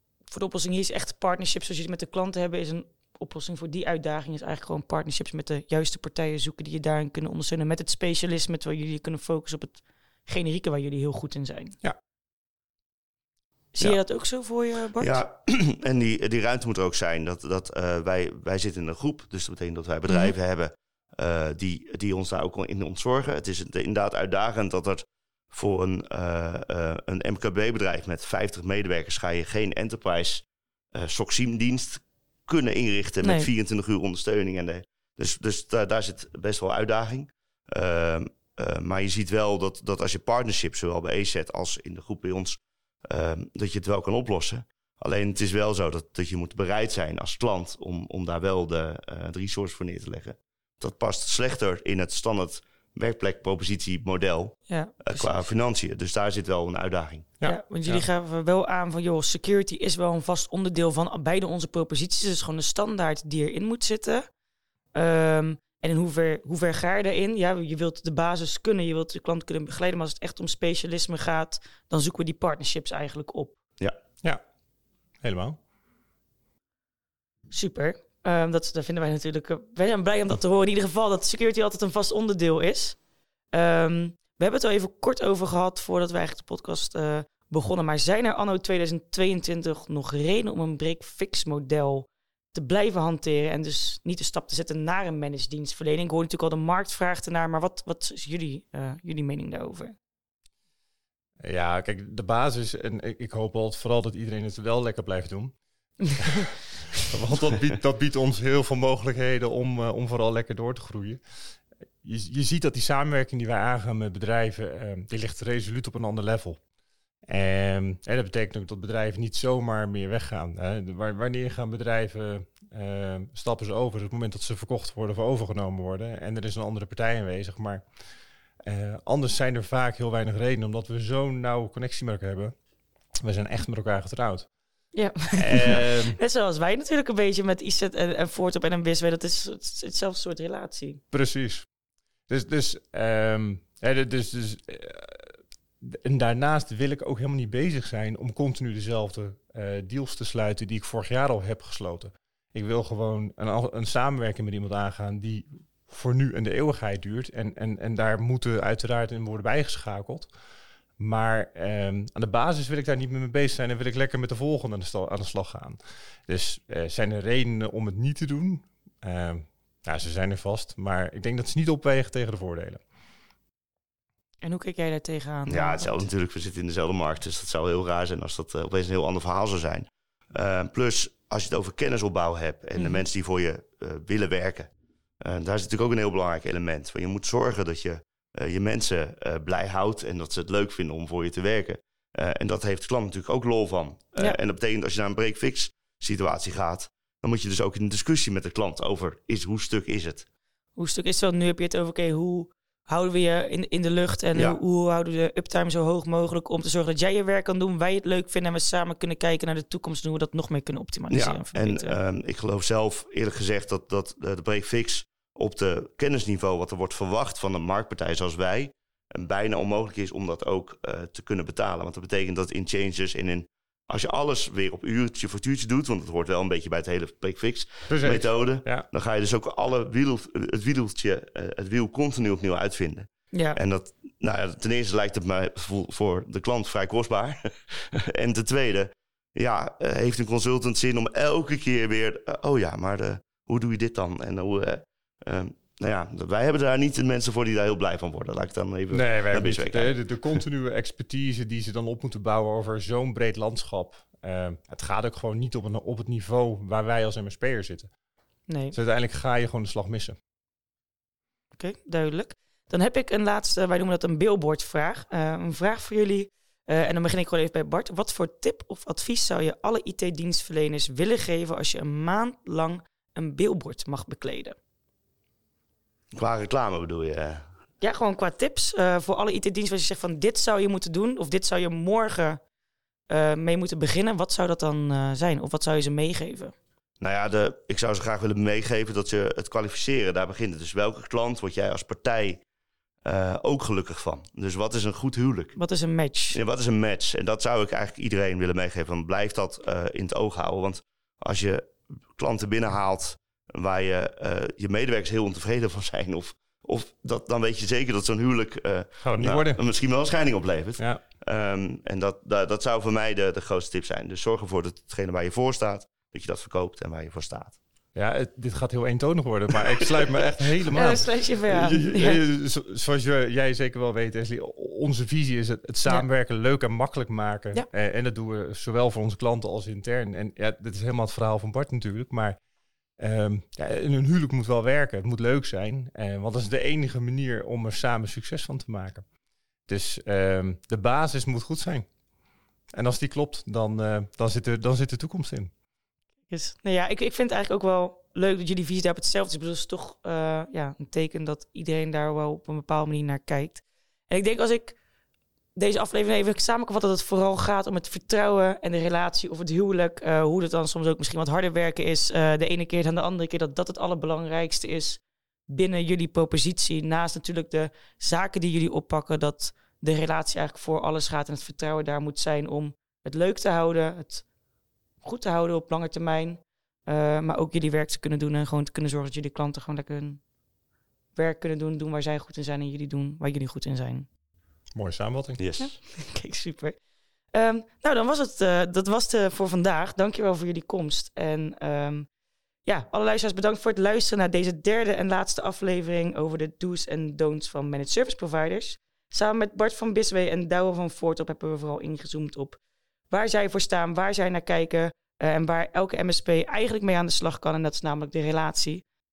voor de oplossing hier is echt partnerships zoals je met de klanten hebben, is een oplossing voor die uitdaging is eigenlijk gewoon partnerships met de juiste partijen zoeken die je daarin kunnen ondersteunen met het specialisme terwijl jullie kunnen focussen op het generieke waar jullie heel goed in zijn. Ja, Zie je dat ook zo voor je, Bart? Ja, en die, die ruimte moet er ook zijn. Dat, dat, uh, wij, wij zitten in een groep, dus dat betekent dat wij bedrijven mm hebben uh, die, die ons daar ook in ontzorgen. Het is inderdaad uitdagend dat er voor een, uh, een MKB-bedrijf met 50 medewerkers ga je geen enterprise SOC-dienst kunnen inrichten nee. met 24 uur ondersteuning. En de, dus dus daar, daar zit best wel uitdaging. Ehm, maar je ziet wel dat, dat als je partnerships, zowel bij EZ als in de groep bij ons, um, dat je het wel kan oplossen. Alleen het is wel zo dat, dat je moet bereid zijn als klant om, om daar wel de, uh, de resource voor neer te leggen. dat past slechter in het standaard werkplekpropositiemodel Ja, uh, precies. qua financiën. Dus daar zit wel een uitdaging. Ja, Ja. want jullie gaven wel aan van, joh, security is wel een vast onderdeel van beide onze proposities. Het is gewoon een standaard die erin moet zitten. Ehm, en in hoever, hoe ver ga je daarin? Ja, je wilt de basis kunnen, je wilt de klant kunnen begeleiden. Maar als het echt om specialisme gaat, dan zoeken we die partnerships eigenlijk op. Helemaal. Super. Ehm, dat, dat vinden wij natuurlijk. eh, wij zijn blij om dat te horen. In ieder geval dat security altijd een vast onderdeel is. Ehm, we hebben het al even kort over gehad voordat we eigenlijk de podcast eh, begonnen. Maar zijn er anno 2022 nog redenen om een break-fix model te blijven hanteren en dus niet de stap te zetten naar een managed dienstverlening? Ik hoor natuurlijk al de markt vraagt ernaar, maar wat, wat is jullie, eh, jullie mening daarover? Ja, kijk, de basis, en ik, ik hoop altijd vooral dat iedereen het wel lekker blijft doen. Want dat biedt, dat biedt ons heel veel mogelijkheden om, eh, om vooral lekker door te groeien. Je, je ziet dat die samenwerking die wij aangaan met bedrijven, eh, die ligt resoluut op een ander level. En, en dat betekent ook dat bedrijven niet zomaar meer weggaan. Hè. Wanneer gaan bedrijven eh, stappen ze over? Het moment dat ze verkocht worden of overgenomen worden. En er is een andere partij aanwezig. Maar eh, anders zijn er vaak heel weinig redenen, omdat we zo'n nauwe connectie met elkaar hebben. We zijn echt met elkaar getrouwd. Ja, Ehm, net zoals wij natuurlijk een beetje met IZET en, en Voortop en een BSW. Dat is het- het- hetzelfde soort relatie. Precies. Dus, dus, ehm, hè, de- dus, dus eh, en daarnaast wil ik ook helemaal niet bezig zijn om continu dezelfde eh, deals te sluiten die ik vorig jaar al heb gesloten. Ik wil gewoon een, een samenwerking met iemand aangaan die voor nu en de eeuwigheid duurt. En, en, en daar moeten uiteraard in worden bijgeschakeld. Maar ehm, aan de basis wil ik daar niet meer mee bezig zijn en wil ik lekker met de volgende aan de, slag gaan. Dus eh, zijn er redenen om het niet te doen? Ja, ze zijn er vast, maar ik denk dat ze niet opwegen tegen de voordelen. En hoe kijk jij daar tegenaan? Ja, hetzelfde natuurlijk. We zitten in dezelfde markt. Dus dat zou heel raar zijn als dat eh, opeens een heel ander verhaal zou zijn. Eh, plus, als je het over kennisopbouw hebt en de Mhm. mensen die voor je eh, willen werken. daar is natuurlijk ook een heel belangrijk element. Want je moet zorgen dat je je mensen blij houdt en dat ze het leuk vinden om voor je te werken. En dat heeft de klant natuurlijk ook lol van. Ja. En dat betekent als je naar een break-fix situatie gaat, dan moet je dus ook in een discussie met de klant over is, hoe stuk is het. Hoe stuk is dat? Nu heb je het over, oké, hoe houden we je in, in de lucht en Ja. hoe, hoe houden we de uptime zo hoog mogelijk om te zorgen dat jij je werk kan doen, wij het leuk vinden en we samen kunnen kijken naar de toekomst en hoe we dat nog meer kunnen optimaliseren. Ja, en ehm, ik geloof zelf eerlijk gezegd dat, dat eh, de breakfix op de kennisniveau wat er wordt verwacht van een marktpartij zoals wij, en bijna onmogelijk is om dat ook eh, te kunnen betalen. Want dat betekent dat in changes en in als je alles weer op uurtje voor uurtje doet, want het hoort wel een beetje bij het hele breakfix Precies. methode, Ja, dan ga je dus ook alle wiel, het wieltje, eh, het wiel continu opnieuw uitvinden. ja. En dat, nou ja, ten eerste lijkt het mij voor, voor de klant vrij kostbaar. en ten tweede, ja, eh, heeft een consultant zin om elke keer weer, eh, oh ja, maar de, hoe doe je dit dan? En hoe, eh, eh, nou ja, wij hebben daar niet de mensen voor die daar heel blij van worden. Laat ik dan even nee, wij hebben niet. De, de, de continue expertise die ze dan op moeten bouwen over zo'n breed landschap. eh, het gaat ook gewoon niet op, een, op het niveau waar wij als MSP'er zitten. nee, Dus uiteindelijk ga je gewoon de slag missen. oké, duidelijk. Dan heb ik een laatste, wij noemen dat een billboardvraag. Eh een vraag voor jullie. Eh, en dan begin ik gewoon even bij Bart. Wat voor tip of advies zou je alle IT-dienstverleners willen geven als je een maand lang een billboard mag bekleden? Qua reclame bedoel je? Ja, gewoon qua tips eh, voor alle IT-diensten. Als je zegt van dit zou je moeten doen of dit zou je morgen eh, mee moeten beginnen. Wat zou dat dan eh, zijn? Of wat zou je ze meegeven? Nou ja, de, ik zou ze graag willen meegeven dat je het kwalificeren, daar begint het. Dus welke klant word jij als partij ook gelukkig van? Dus wat is een goed huwelijk? Wat is een match? Ja, wat is een match? En dat zou ik eigenlijk iedereen willen meegeven. Blijf dat in het oog houden. Want als je klanten binnenhaalt waar je, eh, je medewerkers heel ontevreden van zijn... of, of dat, dan weet je zeker dat zo'n huwelijk eh, Gaat het niet nou, worden. misschien wel een scheiding oplevert. Ja. Ehm, en dat, dat, dat zou voor mij de, de grootste tip zijn. Dus zorg ervoor dat hetgene waar je voor staat, dat je dat verkoopt en waar je voor staat. Ja, het- dit gaat heel eentonig worden, maar ik sluit me echt helemaal Ja, sluit je weer aan. Je- je- Ja. je- zo- Zoals je- jij zeker wel weet, Leslie, onze visie is het, het samenwerken leuk en makkelijk maken. Ja. Eh, en dat doen we zowel voor onze klanten als intern. En ja, dit is helemaal het verhaal van Bart natuurlijk. Maar ehm, ja, een huwelijk moet wel werken. Het moet leuk zijn. Eh, want dat is de enige manier om er samen succes van te maken. Dus ehm, de basis moet goed zijn. En als die klopt, dan, eh, dan, zit, er, dan zit de toekomst in. Dus, nou ja, ik, ik vind het eigenlijk ook wel leuk dat jullie visie daarop hetzelfde is. Bedoel, het is toch uh, ja, een teken dat iedereen daar wel op een bepaalde manier naar kijkt. En ik denk als ik deze aflevering even samenvat dat het vooral gaat om het vertrouwen en de relatie of het huwelijk. Uh, hoe dat dan soms ook misschien wat harder werken is. Uh, de ene keer dan de andere keer. Dat dat het allerbelangrijkste is binnen jullie propositie. Naast natuurlijk de zaken die jullie oppakken. Dat de relatie eigenlijk voor alles gaat. En het vertrouwen daar moet zijn om het leuk te houden. Het goed te houden op lange termijn. Uh, maar ook jullie werk te kunnen doen. En gewoon te kunnen zorgen dat jullie klanten gewoon lekker hun werk kunnen doen. Doen waar zij goed in zijn. En jullie doen waar jullie goed in zijn. Mooie samenvatting. Yes. Ja. Kijk, super. Um, nou, dan was het, uh, dat was het voor vandaag. Dankjewel voor jullie komst. En um, ja, alle luisteraars bedankt voor het luisteren naar deze derde en laatste aflevering over de do's en don'ts van managed service providers. Samen met Bart van Biswee en Douwe van Voortop hebben we vooral ingezoomd op waar zij voor staan, waar zij naar kijken uh, en waar elke MSP eigenlijk mee aan de slag kan. En dat is namelijk de relatie.